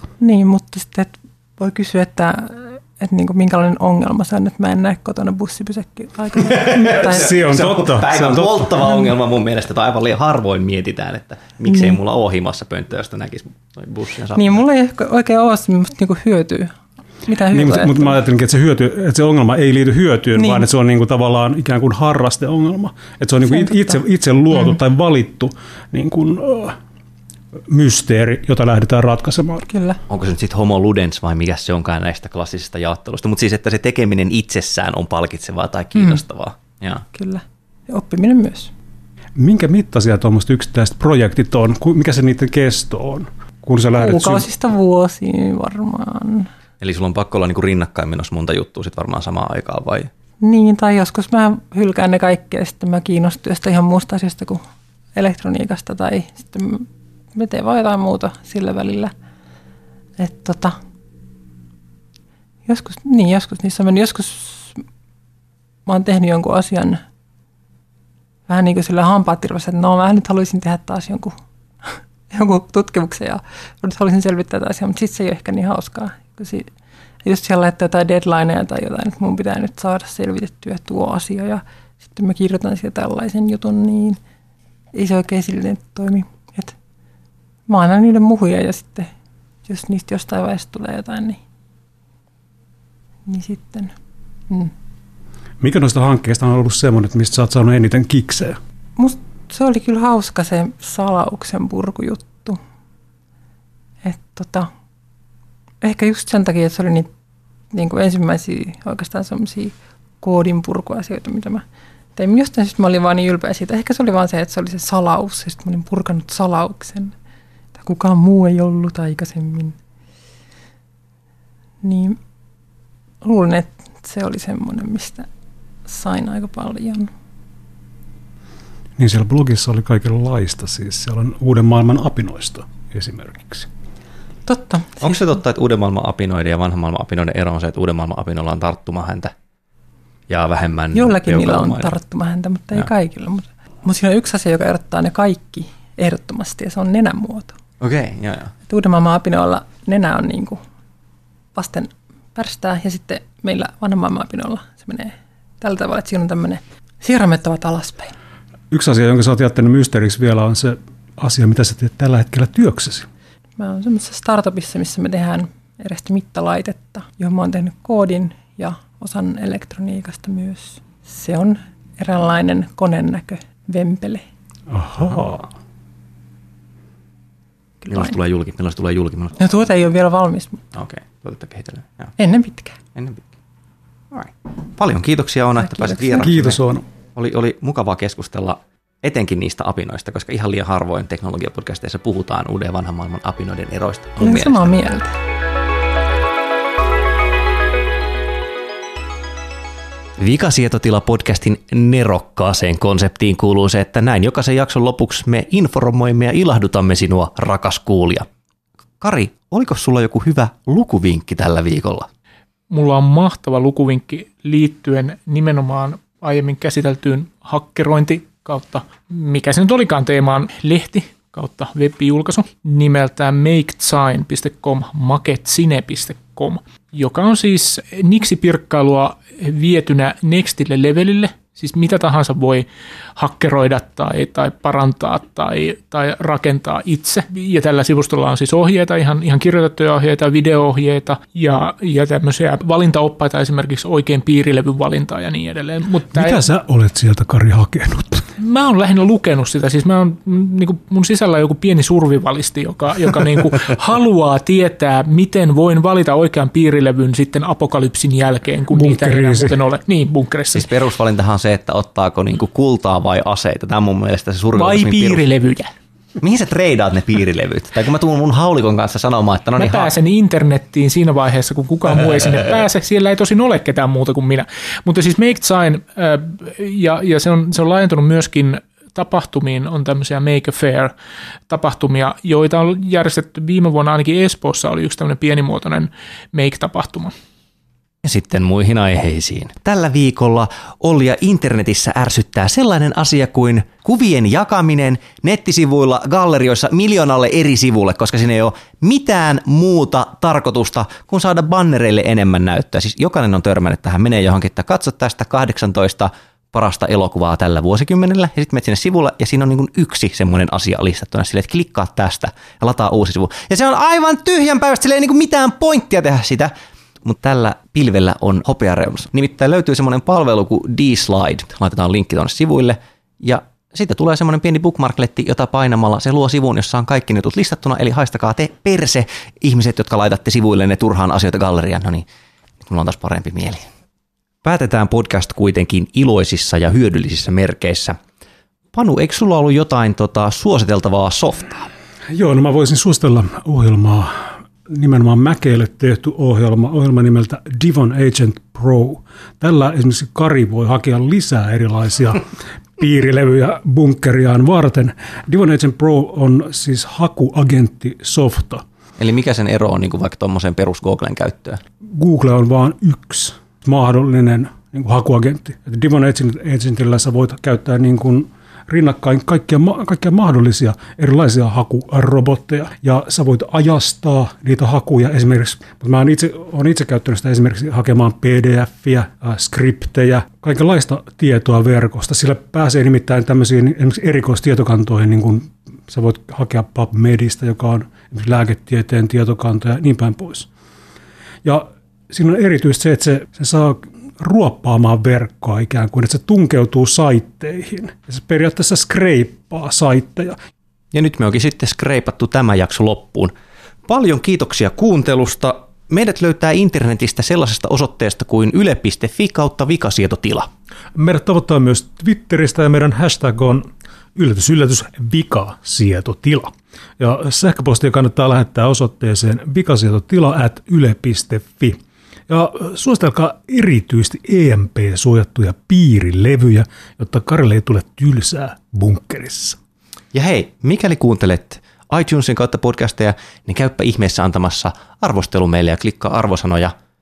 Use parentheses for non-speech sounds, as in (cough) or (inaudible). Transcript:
Niin, mutta sitten voi kysyä, että että niin kuin minkälainen ongelma se on, että mä en näe kotona bussipysäkki aikana. (laughs) se on totta. Päivän se on polttava totta. ongelma mun mielestä, tai aivan liian harvoin mietitään, että miksei niin. mulla ole himassa pönttö, josta näkisi bussia. Niin, mulla ei ehkä oikein ole semmoista niin hyötyä. Mitä hyötyä? Niin, mutta, mutta mä ajattelinkin, että se, hyöty, että se ongelma ei liity hyötyyn, niin. vaan että se on niin kuin tavallaan ikään kuin harrasteongelma. Että se on, niin kuin itse, itse luotu mm. tai valittu niin kuin, uh, mysteeri, jota lähdetään ratkaisemaan. Kyllä. Onko se nyt sitten homo ludens vai mikä se onkaan näistä klassisista jaottelusta, mutta siis että se tekeminen itsessään on palkitsevaa tai kiinnostavaa. Mm. Ja. Kyllä, ja oppiminen myös. Minkä mittaisia tuommoiset yksittäiset projektit on? Mikä se niiden kesto on? Kun sä lähdet Kuukausista sy- vuosiin varmaan. Eli sulla on pakko olla niinku rinnakkain menossa monta juttua sitten varmaan samaan aikaan vai? Niin, tai joskus mä hylkään ne kaikki ja sitten mä kiinnostun jostain ihan muusta asiasta kuin elektroniikasta tai sitten me teen vaan jotain muuta sillä välillä. Että tota, joskus, niin joskus niissä meni, joskus mä oon tehnyt jonkun asian vähän niin kuin sillä hampaat että no mä nyt haluaisin tehdä taas jonkun, (laughs) jonkun tutkimuksen ja nyt haluaisin selvittää tätä asiaa, mutta sitten se ei ole ehkä niin hauskaa. Just siellä laittaa jotain deadlineja tai jotain, että mun pitää nyt saada selvitettyä tuo asia ja sitten mä kirjoitan siitä tällaisen jutun, niin ei se oikein silleen toimi mä annan niiden muhuja ja sitten jos niistä jostain vaiheessa tulee jotain, niin, niin sitten. Mm. Mikä noista hankkeista on ollut semmoinen, mistä sä oot saanut eniten kiksejä? Musta se oli kyllä hauska se salauksen purkujuttu. Et tota, ehkä just sen takia, että se oli niitä niin kuin ensimmäisiä oikeastaan semmoisia koodinpurkuasioita, mitä mä tein. Jostain syystä mä olin vaan niin ylpeä siitä. Ehkä se oli vaan se, että se oli se salaus, ja sitten mä olin purkanut salauksen kukaan muu ei ollut aikaisemmin. Niin luulen, että se oli semmoinen, mistä sain aika paljon. Niin siellä blogissa oli kaikenlaista, siis siellä on uuden maailman apinoista esimerkiksi. Totta. Onko se totta, että uuden maailman apinoiden ja vanhan maailman apinoiden ero on se, että uuden maailman apinoilla on tarttumahäntä ja vähemmän Jollakin niillä on tarttumahäntä, mutta ei Joo. kaikilla. Mutta, mutta siinä on yksi asia, joka erottaa ne kaikki ehdottomasti, ja se on nenän muoto. Okei, okay, joo, joo. Et uuden maailman apinoilla nenä on niin kuin vasten pärstää, ja sitten meillä vanhan maailman apinoilla se menee tällä tavalla, että siinä on tämmöinen siirromet ovat alaspäin. Yksi asia, jonka sä oot jättänyt mysteeriksi vielä, on se asia, mitä sä teet tällä hetkellä työksesi. Mä oon semmoisessa startupissa, missä me tehdään erästä mittalaitetta, johon mä oon tehnyt koodin ja osan elektroniikasta myös. Se on eräänlainen konennäkö vempele. Ahaa. Milloin se tulee julki? Milloin se tulee julki? Milloin... No tuote ei ole vielä valmis, mutta Okei, okay. tuotetta kehitellään. Joo. ennen pitkään. Ennen pitkään. Alright. Paljon kiitoksia Oona, että pääsit vieraaksi. Kiitos Oona. Oli, oli mukavaa keskustella etenkin niistä apinoista, koska ihan liian harvoin teknologiapodcasteissa puhutaan uuden ja vanhan maailman apinoiden eroista. Olen samaa mieltä. Vikasietotila-podcastin nerokkaaseen konseptiin kuuluu se, että näin jokaisen jakson lopuksi me informoimme ja ilahdutamme sinua, rakas kuulija. Kari, oliko sulla joku hyvä lukuvinkki tällä viikolla? Mulla on mahtava lukuvinkki liittyen nimenomaan aiemmin käsiteltyyn hakkerointi kautta, mikä se nyt olikaan teemaan, lehti kautta web-julkaisu nimeltään makesign.com, maketsine.com, joka on siis Nixi-pirkkailua vietynä nextille levelille, siis mitä tahansa voi hakkeroida tai, tai parantaa tai, tai rakentaa itse. Ja tällä sivustolla on siis ohjeita, ihan, ihan kirjoitettuja ohjeita, video-ohjeita ja, ja tämmöisiä valintaoppaita, esimerkiksi oikein piirilevyn valintaa ja niin edelleen. Mutta Mitä sä olet sieltä, Kari, hakenut? Mä oon lähinnä lukenut sitä, siis mä oon, mm, niinku, mun sisällä on joku pieni survivalisti, joka, joka niinku, (laughs) haluaa tietää, miten voin valita oikean piirilevyn sitten apokalypsin jälkeen, kun niitä ei enää muuten ole. Niin, bunkkerissa. Siis perusvalintahan on se, että ottaako niinku kultaa vai aseita. Tämä on mun mielestä se Vai survivalismin perus. Mihin sä treidaat ne piirilevyt? Tai kun mä tuun mun haulikon kanssa sanomaan, että no Mä niin, ha- pääsen internettiin siinä vaiheessa, kun kukaan muu ei sinne pääse. Siellä ei tosin ole ketään muuta kuin minä. Mutta siis Make Sign, äh, ja, ja se, on, se on laajentunut myöskin tapahtumiin, on tämmöisiä Make a Fair tapahtumia, joita on järjestetty viime vuonna ainakin Espoossa oli yksi tämmöinen pienimuotoinen Make-tapahtuma. Ja sitten muihin aiheisiin. Tällä viikolla Ollia internetissä ärsyttää sellainen asia kuin kuvien jakaminen nettisivuilla, gallerioissa miljoonalle eri sivulle, koska siinä ei ole mitään muuta tarkoitusta kuin saada bannereille enemmän näyttöä. Siis jokainen on törmännyt tähän, menee johonkin, että katso tästä 18 parasta elokuvaa tällä vuosikymmenellä, ja sitten menet sinne sivulle, ja siinä on niin yksi semmoinen asia listattuna silleen, että klikkaa tästä ja lataa uusi sivu. Ja se on aivan tyhjän päivästä, sillä ei niin mitään pointtia tehdä sitä, mutta tällä pilvellä on hopeareunus. Nimittäin löytyy semmoinen palvelu kuin D-Slide, laitetaan linkki tuonne sivuille, ja sitten tulee semmoinen pieni bookmarkletti, jota painamalla se luo sivun, jossa on kaikki jutut listattuna, eli haistakaa te perse ihmiset, jotka laitatte sivuille ne turhaan asioita galleriaan. No niin, nyt mulla on taas parempi mieli. Päätetään podcast kuitenkin iloisissa ja hyödyllisissä merkeissä. Panu, eikö sulla ollut jotain tota, suositeltavaa softaa? Joo, no mä voisin suositella ohjelmaa, nimenomaan Mäkeille tehty ohjelma, ohjelma nimeltä Divon Agent Pro. Tällä esimerkiksi Kari voi hakea lisää erilaisia (laughs) piirilevyjä bunkkeriaan varten. Divon Agent Pro on siis hakuagentti-softa. Eli mikä sen ero on niin kuin vaikka tuommoisen perus Googlen käyttöön? Google on vain yksi mahdollinen niin kuin hakuagentti. Divon Agent- Agentilla sä voit käyttää niin kuin rinnakkain kaikkia, kaikkia mahdollisia erilaisia hakurobotteja. Ja sä voit ajastaa niitä hakuja esimerkiksi, mutta mä oon itse, oon itse käyttänyt sitä esimerkiksi hakemaan pdf-iä, äh, skriptejä, kaikenlaista tietoa verkosta. Sillä pääsee nimittäin tämmöisiin erikoistietokantoihin, niin kuin sä voit hakea PubMedistä, joka on lääketieteen tietokanta ja niin päin pois. Ja siinä on erityisesti se, että se, se saa ruoppaamaan verkkoa ikään kuin, että se tunkeutuu saitteihin. Ja se periaatteessa skreippaa saitteja. Ja nyt me onkin sitten skreipattu tämä jakso loppuun. Paljon kiitoksia kuuntelusta. Meidät löytää internetistä sellaisesta osoitteesta kuin yle.fi kautta vikasietotila. Meidät tavoittaa myös Twitteristä ja meidän hashtag on yllätys, yllätys, vikasietotila. Ja sähköpostia kannattaa lähettää osoitteeseen vikasietotila at yle.fi. Ja suositelkaa erityisesti EMP-suojattuja piirilevyjä, jotta Karille ei tule tylsää bunkkerissa. Ja hei, mikäli kuuntelet iTunesin kautta podcasteja, niin käyppä ihmeessä antamassa arvostelu meille ja klikkaa arvosanoja.